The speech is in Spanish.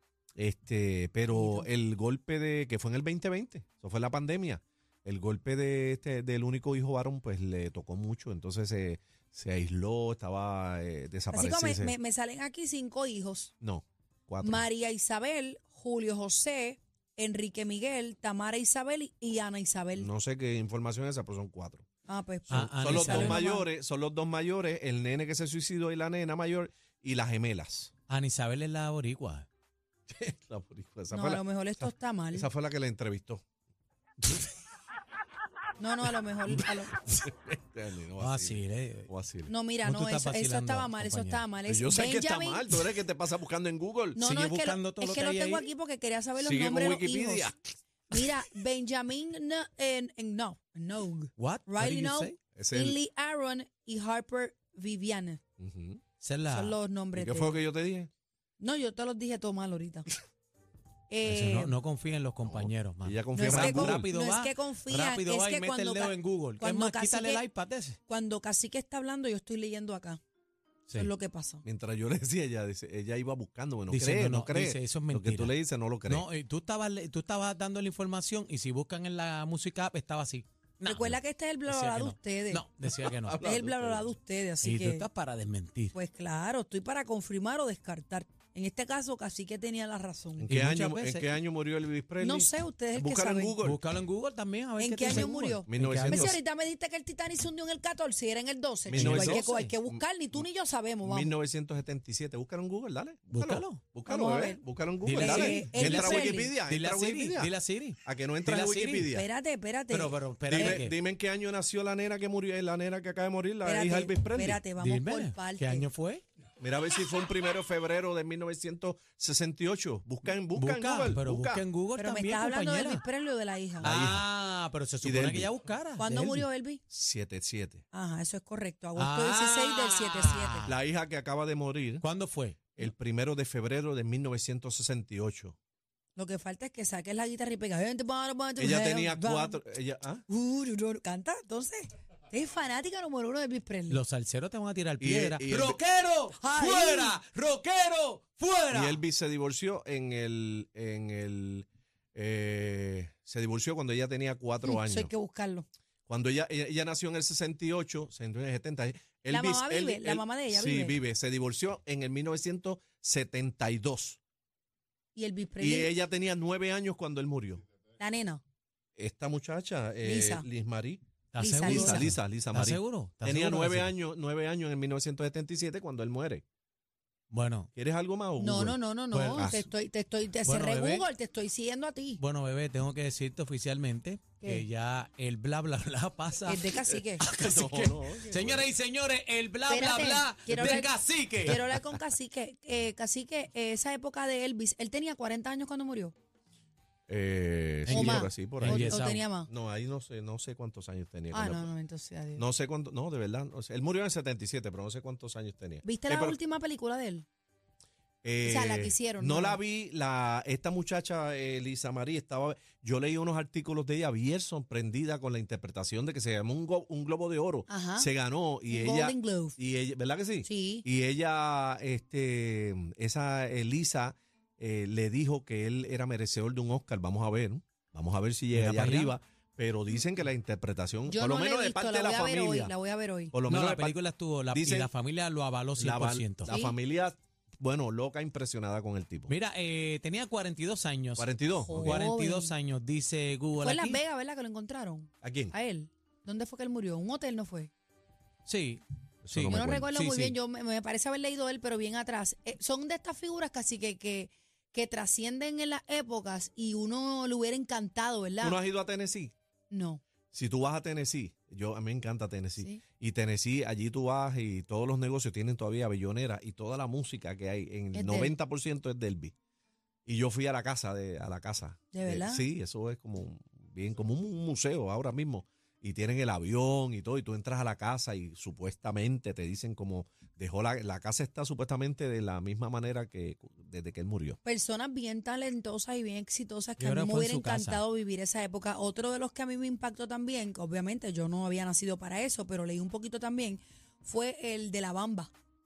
Este, pero Bendito. el golpe de, que fue en el 2020, eso fue en la pandemia, el golpe de este, del único hijo varón, pues le tocó mucho, entonces se, se aisló, estaba eh, Así desaparecido. como me, se- me- me salen aquí cinco hijos. no, cuatro. María Isabel, Julio José, Enrique Miguel, Tamara Isabel y- y Ana Isabel. No sé qué información es esa, pero son cuatro. Ah, pues. Ah, pues, Ana son los Isabel. dos Mamá. mayores, son los dos mayores, el nene que se suicidó y la nena mayor y las gemelas. Ana Isabel es la boricua. La boricua, esa, No, fue a la, lo mejor esto esa- está mal. esa fue la que la entrevistó. No, no, a lo mejor. a lo- No Ah, vacile, sí, eh. no vacile. no, mira, No, tú no, estás eso, eso vacilando, estaba mal, eso compañero. estaba mal. Es Pues Yo sé que está Benjamin- mal, tú eres que te pasa buscando en Google. No, Sigue no, es que, buscando lo, todo es lo que que lo hay tengo ahí. aquí porque quería saber los Sigue nombres con de los hijos. Wikipedia. Mira, Benjamin No, en- en- no, no. What? What do Riley you No, say? Es el- Lily Aaron y Harper Viviana. Ujú. Esa es la- Son los nombres ¿Y ¿Qué de fue lo que yo te dije? No, yo te los dije todo mal ahorita. Eso, Eh, no, no confía en los compañeros, mano. Ella no confía es, más que en con- Google. rápido no es va, que confía, Rápido es va y que mete cuando, el dedo ca- en Google. Es cuando más, casi quítale que- el iPad ese. cuando Cacique está hablando, yo estoy leyendo acá. Eso es lo que pasa. Mientras yo le decía, ella, dice, ella iba buscando, bueno, Dice, cree, no, no, no, cree. dice, eso es Lo que tú mentira. le dices no lo cree. No, eh, tú estabas, le- tú estabas dando la información y si buscan en la música app estaba así. No, Recuerda que este es el bla bla Decía bla que de no. ustedes. No, decía que no. Este es el bla bla bla de ustedes, así y tú que. estás para desmentir. Pues claro, estoy para confirmar o descartar. En este caso, Cacique tenía la ¿En, razón. Y qué muchas año, veces- ¿En qué año murió Elvis Presley? No sé, ustedes el que Búscalo en saben. Google. Búscalo en Google también a ver ¿En qué te año dice murió? Google. 1900. Pero Pues, si Dios. ahorita me dijiste que el Titanic se hundió en el 14 y era en el 12. chico, hay, que, 1912. hay que buscar, ni tú ni yo sabemos. Vamos. 1977. Búscalo en Google, dale. Búscalo. Búscalo, Vamos a bebé. ver. Búscalo en Google, Dile a dale. Siri. Dile entra a a Siri. Wikipedia. Dile a entra a Siri. Wikipedia. Dile a Siri. A que no entra Dile en a Siri. Wikipedia. Espérate, espérate. Pero, pero, espérate. Dime, que- dime en qué año nació la nena que murió, la nena que acaba de morir, la espérate, hija Elvis Presley. espérate, vamos dime, por partes. ¿Qué año fue? Mira a ver si fue un primero de febrero de 1968. Busca en, busca en Google. pero busca. busca en Google Pero me también, estás hablando de Elvis compañera. Presley o de la hija. Ah, pero se supone Elvis. que ya buscara. ¿Cuándo de murió Elvis. Elvis? 77. Ajá, eso es correcto. Agosto Ah. 16 del 77. La hija que acaba de morir ¿Cuándo fue? el primero de febrero de 1968. Lo que falta es que saques la guitarra y pegas. Ella tenía cuatro. Ella, ¿ah? Uh, ru, ru, ru. Canta, entonces. Usted es fanática número uno de Elvis Presley. Los salseros te van a tirar Y- piedra. y el- ¡Roquero! Ay. ¡Fuera! ¡Roquero! ¡Fuera! Y Elvis se divorció en el. En el eh, se divorció cuando ella tenía cuatro Mm, años. eso hay que buscarlo. Cuando ella, ella, ella nació en el 68, se entró en el 70. Elvis, mamá vive, Elvis- la mamá de ella sí, vive. Se divorció en el 1972. Y Elvis Presley, Y ella tenía nueve años cuando él murió. la nena. Esta muchacha, eh, Lisa. Liz Marie. ¿Estás Lisa, seguro? Lisa, Lisa. Lisa, Lisa ¿Estás Marie. seguro? ¿Estás Tenía seguro, nueve Lisa? años, nueve años en 1977 cuando él muere. Bueno, ¿Quieres algo más? Hugo? No, no, no, no, no. Pues, Oh, ah, te estoy, te estoy, te Bueno, cerré bebé. Google, te estoy siguiendo a ti. bueno, bebé, tengo que decirte oficialmente ¿Qué? que ya el bla bla bla pasa. Es de cacique. Así que, no, oye, señoras y señores, el bla Espérate, bla bla quiero de hablar- cacique. Quiero hablar con Cacique. Eh, cacique, eh, esa época de Elvis, él tenía 40 años cuando murió. Eh, En sí, Yesao. por así, por O, ahí. En o Yesao. tenía más. No, ahí no sé, no sé cuántos años tenía. Ah, cuando- no, no, entonces adiós. No sé cuánto, no, de verdad. o sea, él murió en el 77, pero no sé cuántos años tenía. ¿Viste Eh, la pero, última película de él? eh, o sea, la que hicieron, No ¿no? la vi, la, esta muchacha, eh, Lisa María, estaba, yo leí unos artículos de ella bien sorprendida con la interpretación de que se llamó un, go- un globo de oro. Ajá. Se ganó y ella, Golden Globe. y ella, ¿verdad que sí? Sí. Y ella, este, esa Elisa eh, le dijo que él era merecedor de un Oscar. Vamos a ver, ¿no? vamos a ver si llega Mira allá para allá. arriba. Pero dicen que la interpretación, Yo por lo no la menos he de visto, parte la de voy la a ver hoy, familia, la voy a ver hoy. por lo no, menos la de parte- película estuvo la, y Dicen- la familia lo avaló la, val- 100%. la Sí. familia, bueno, loca, impresionada con el tipo. Mira, eh, tenía 42 años. 42. Joder. ok. 42 años, dice Google. Fue en Las aquí. Vegas, ¿verdad? Que lo encontraron. ¿A quién? A él. ¿Dónde fue que él murió? ¿Un hotel no fue? Sí, Eso sí. no Yo me no acuerdo. recuerdo Sí, muy sí. bien, yo me, me parece haber leído él, pero bien atrás. Eh, son de estas figuras casi que, que, que trascienden en las épocas y uno le hubiera encantado, ¿verdad? ¿Tú no has ido a Tennessee? No. Si tú vas a Tennessee, yo a mí me encanta Tennessee. Sí. Y Tennessee, allí tú vas y todos los negocios tienen todavía bellonera y toda la música que hay, en Es el del- 90% es Derby. Y yo fui a la casa de a la casa. Eh, ¿De verdad? sí, eso es como un- bien como un museo ahora mismo y tienen el avión y todo y tú entras a la casa y supuestamente te dicen como dejó la, la casa está supuestamente de la misma manera que cu- desde que él murió. Personas bien talentosas y bien exitosas que Yo a creo mí que me fue en hubiera su casa. encantado vivir esa época. Otro de los que a mí me impactó también, que obviamente yo no había nacido para eso, pero leí un poquito también, fue el de La Bamba,